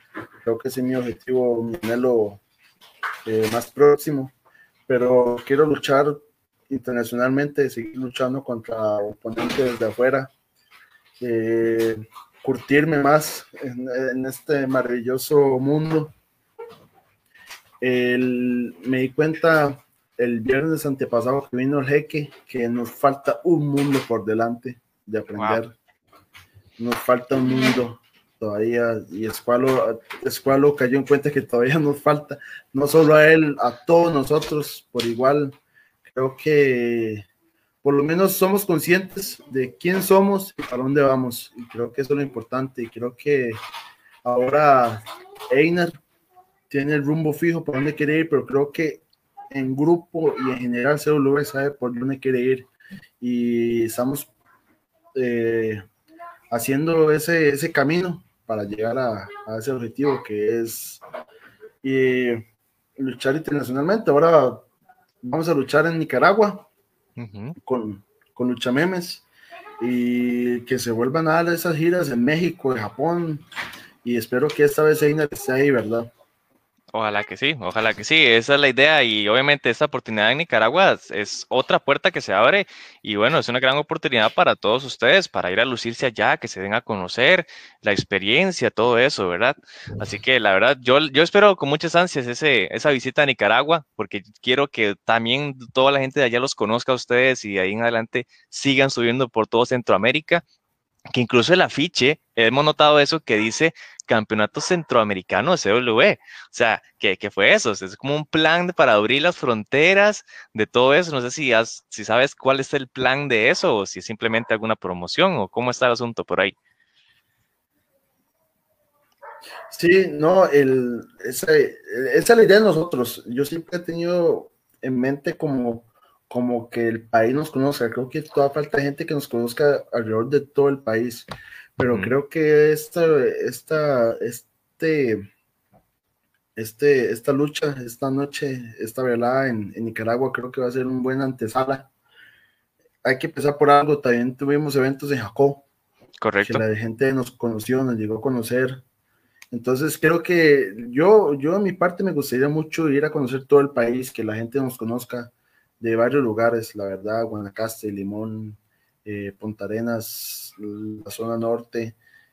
Creo que ese es mi objetivo, mi anhelo eh, más próximo. Pero quiero luchar internacionalmente, seguir luchando contra oponentes de afuera, eh, curtirme más en, este maravilloso mundo. Me di cuenta el viernes antepasado que vino el jeque que nos falta un mundo por delante de aprender nos falta un mundo todavía y Escualo, Escualo cayó en cuenta que todavía nos falta, no solo a él, a todos nosotros por igual. Creo que por lo menos somos conscientes de quién somos y para dónde vamos. Y creo que eso es lo importante. Y creo que ahora Einar tiene el rumbo fijo por dónde quiere ir, pero creo que en grupo y en general CW sabe por dónde quiere ir. Y estamos eh, haciendo ese, ese camino para llegar a, ese objetivo que es luchar internacionalmente. Ahora vamos a luchar en Nicaragua con, con Luchamemes y que se vuelvan a dar esas giras en México, en Japón y espero que esta vez Einar esté ahí, ¿verdad? Ojalá que sí, ojalá que sí, esa es la idea y obviamente esta oportunidad en Nicaragua es otra puerta que se abre y bueno, es una gran oportunidad para todos ustedes, para ir a lucirse allá, que se den a conocer la experiencia, todo eso, ¿verdad? Así que la verdad, yo, yo espero con muchas ansias esa visita a Nicaragua porque quiero que también toda la gente de allá los conozca a ustedes y de ahí en adelante sigan subiendo por todo Centroamérica que incluso el afiche, hemos notado eso que dice Campeonato Centroamericano de CW. O sea, ¿qué, fue eso? Es como un plan para abrir las fronteras de todo eso. No sé si, si sabes cuál es el plan de eso o si es simplemente alguna promoción o cómo está el asunto por ahí. Sí, no, el, esa, esa es la idea de nosotros. Yo siempre he tenido en mente como como que el país nos conozca. Creo que toda falta gente que nos conozca alrededor de todo el país. Pero creo que esta, esta, este, este, esta lucha, esta noche, esta velada en, en, Nicaragua, creo que va a ser un buen antesala. Hay que empezar por algo, también tuvimos eventos en Jacob. Correcto. Que la gente nos conoció, nos llegó a conocer. Entonces creo que yo, yo mi parte me gustaría mucho ir a conocer todo el país, que la gente nos conozca de varios lugares, la verdad, Guanacaste, Limón, eh, Punta Arenas, la zona norte,